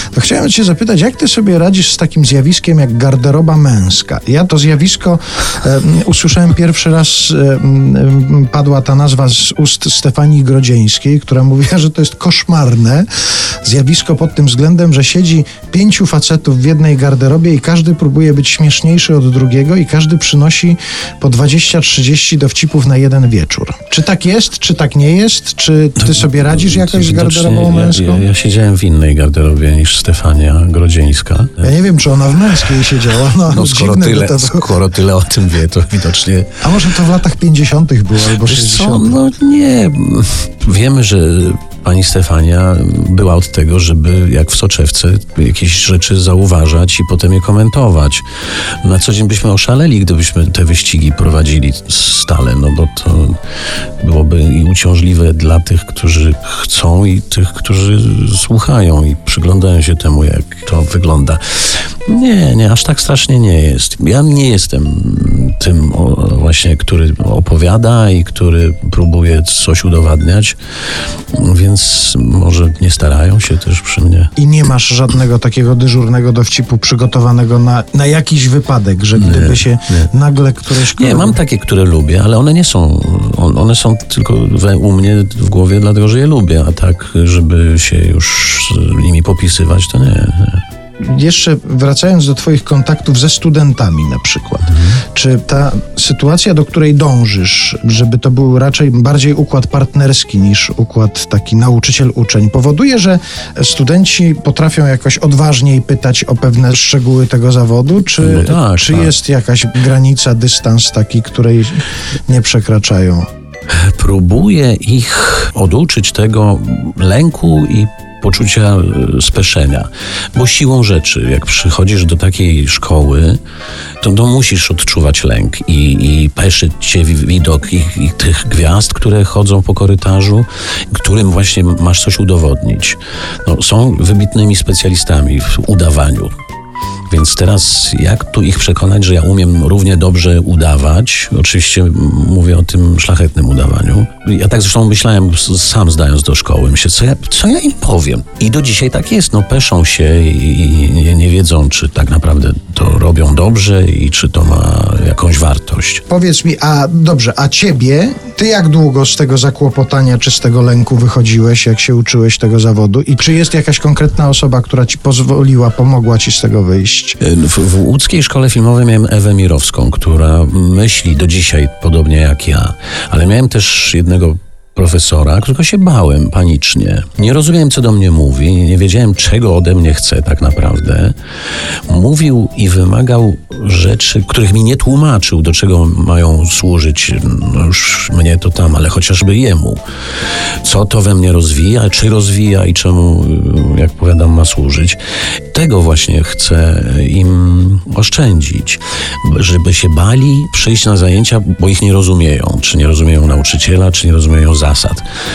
To chciałem Cię zapytać, jak Ty sobie radzisz z takim zjawiskiem jak garderoba męska? Ja to zjawisko e, usłyszałem pierwszy raz, m, padła ta nazwa z ust Stefanii Grodzieńskiej, która mówiła, że to jest koszmarne zjawisko pod tym względem, że siedzi pięciu facetów w jednej garderobie i każdy próbuje być śmieszniejszy od drugiego i każdy przynosi po 20-30 dowcipów na jeden wieczór. Czy tak jest, czy tak nie jest? Czy ty sobie radzisz jakoś z garderobą męską? Ja, ja, ja siedziałem w innej garderobie niż Stefania Grodzieńska. Ja nie wiem, czy ona w męskiej siedziała. No, No skoro tyle, to skoro tyle o tym wie, to widocznie... A może to w latach 50. było albo Wiesz co, 60. no nie. Wiemy, że pani Stefania była od tego, żeby jak w soczewce jakieś rzeczy zauważać i potem je komentować. Na co dzień byśmy oszaleli, gdybyśmy te wyścigi prowadzili stale, no bo to byłoby i uciążliwe dla tych, którzy chcą i tych, którzy słuchają i przyglądają się temu, jak to wygląda. Nie, nie, aż tak strasznie nie jest. Ja nie jestem tym o, właśnie, który opowiada i który próbuje coś udowadniać, więc może nie starają się też przy mnie. I nie masz żadnego takiego dyżurnego dowcipu przygotowanego na, na jakiś wypadek, że gdyby się nagle któreś... Nie, mam takie, które lubię, ale one nie są, on- one są tylko we, u mnie w głowie, dlatego że je lubię, a tak, żeby się już nimi popisywać, to nie. nie. Jeszcze wracając do Twoich kontaktów ze studentami na przykład, czy ta sytuacja, do której dążysz, żeby to był raczej bardziej układ partnerski niż układ taki nauczyciel-uczeń, powoduje, że studenci potrafią jakoś odważniej pytać o pewne szczegóły tego zawodu, czy, No tak, czy tak. jest jakaś granica, dystans taki, której nie przekraczają? Próbuję ich oduczyć tego lęku i poczucia e, speszenia. Bo siłą rzeczy, jak przychodzisz do takiej szkoły, to, to musisz odczuwać lęk i, i peszyć cię wi- widok ich, ich tych gwiazd, które chodzą po korytarzu, którym właśnie masz coś udowodnić. No, są wybitnymi specjalistami w udawaniu. Więc teraz jak tu ich przekonać, że ja umiem równie dobrze udawać? Oczywiście mówię o tym szlachetnym udawaniu. Ja tak zresztą myślałem sam zdając do szkoły. Myślę, co ja, co ja im powiem? I do dzisiaj tak jest. No peszą się i, i nie, nie wiedzą, czy tak naprawdę to robią dobrze i czy to ma jakąś wartość. Powiedz mi, a dobrze, a ciebie, ty jak długo z tego zakłopotania czy z tego lęku wychodziłeś, jak się uczyłeś tego zawodu? I czy jest jakaś konkretna osoba, która ci pozwoliła, pomogła ci z tego wyjść? W, w łódzkiej szkole filmowej miałem Ewę Mirowską, która myśli do dzisiaj podobnie jak ja, ale miałem też jednego profesora, którego się bałem panicznie. Nie rozumiałem, co do mnie mówi, nie wiedziałem, czego ode mnie chce tak naprawdę. Mówił i wymagał rzeczy, których mi nie tłumaczył, do czego mają służyć. No już mnie to tam, ale chociażby jemu. Co to we mnie rozwija, czy rozwija i czemu, jak powiadam, ma służyć. Tego właśnie chcę im oszczędzić, żeby się bali przyjść na zajęcia, bo ich nie rozumieją. Czy nie rozumieją nauczyciela, czy nie rozumieją zasad.